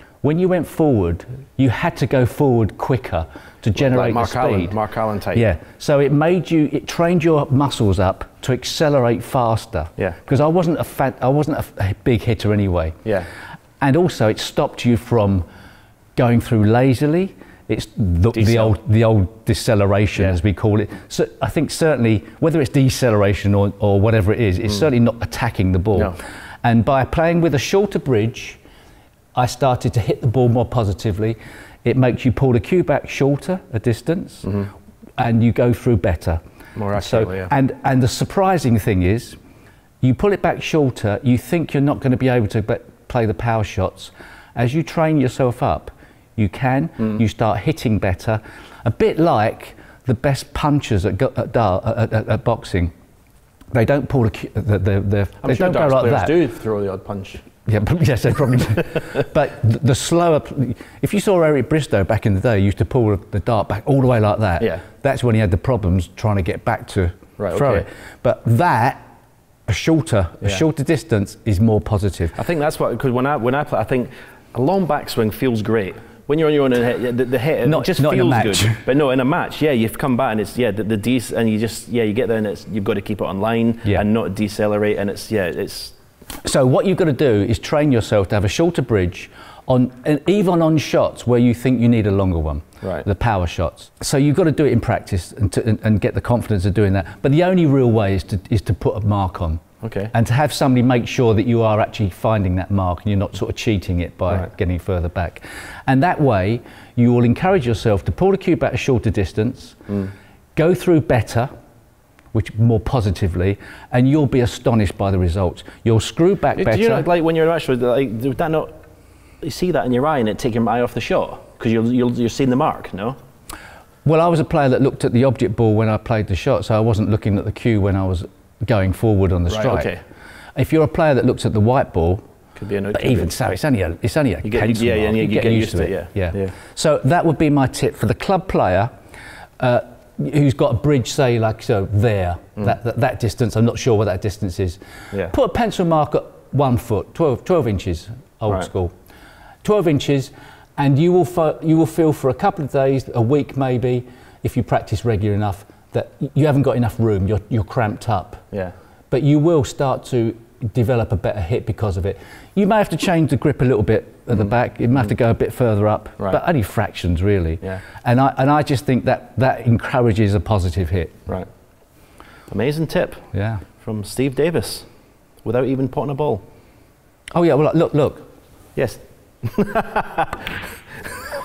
When you went forward, you had to go forward quicker to generate like Mark the Allen. Mark Allen type. Yeah. So it made you, it trained your muscles up to accelerate faster. Yeah. Because I wasn't a fat, I wasn't a, big hitter anyway. Yeah. And also, it stopped you from going through lazily. It's the, the old the old deceleration, Yeah. as we call it. So I think certainly whether it's deceleration or, or whatever it is, it's certainly not attacking the ball. Mm. No. And by playing with a shorter bridge, I started to hit the ball more positively. It makes you pull the cue back shorter a distance, and you go through better. More So, accurately, yeah. and and the surprising thing is, you pull it back shorter. You think you're not going to be able to play the power shots. As you train yourself up, you can. Mm. You start hitting better. A bit like the best punchers at, go- at, at, at, boxing. They don't pull the, the, the, the I'm they sure don't go like that. do throw the odd punch. Yeah, but- yes, they probably do. but th- the slower, if you saw Eric Bristow back in the day, he used to pull the dart back all the way like that. Yeah. That's when he had the problems trying to get back to Right, throw okay. it. But that, a shorter, a shorter distance is more positive. I think that's what because when I when I play, I think a long backswing feels great. When you're on your own and hit, the, the hit Not- just not in a feels match. good. But no, in a match, yeah, you've come back and it's yeah the, the dec and you just yeah you get there and it's you've got to keep it on line Yeah. and not decelerate and it's yeah it's So what you've got to do is train yourself to have a shorter bridge on, and even on shots where you think you need a longer one. Right. The power shots. So you've got to do it in practice and, to, and, and get the confidence of doing that. But the only real way is to, is to put a mark on. Okay. And to have somebody make sure that you are actually finding that mark and you're not sort of cheating it by Right. getting further back. And that way, you will encourage yourself to pull the cue back a shorter distance, Mm. go through better, which more positively, and you'll be astonished by the results. You'll screw back Do better. you not like when you're actually like would that not you see that in your eye and it take your eye off the shot because you're, you're you're seeing the mark no Well, I was a player that looked at the object ball when I played the shot, so I wasn't looking at the cue when I was going forward on the Right, strike. okay. If you're a player that looks at the white ball, Could be a note. But even so, it's only a it's only a You get- pencil yeah, yeah, mark. you You get used to it, yeah. yeah. Yeah. So that would be my tip for the club player. Uh, who's got a bridge, say like so there, that, that that distance. I'm not sure what that distance is. Mm. Yeah. Put a pencil mark at one foot, 12, 12 inches, old Right. school, 12 inches, and you will fo- you will feel for a couple of days, a week maybe, if you practice regular enough, that you haven't got enough room. You're you're cramped up Yeah. but you will start to develop a better hit because of it. You may have to change the grip a little bit at the mm. back. You may have to go a bit further up, Right. but only fractions really. Yeah. And I and I just think that that encourages a positive hit. Right. Amazing tip Yeah. from Steve Davis, without even potting a ball. Oh yeah. Well, look, look. Yes.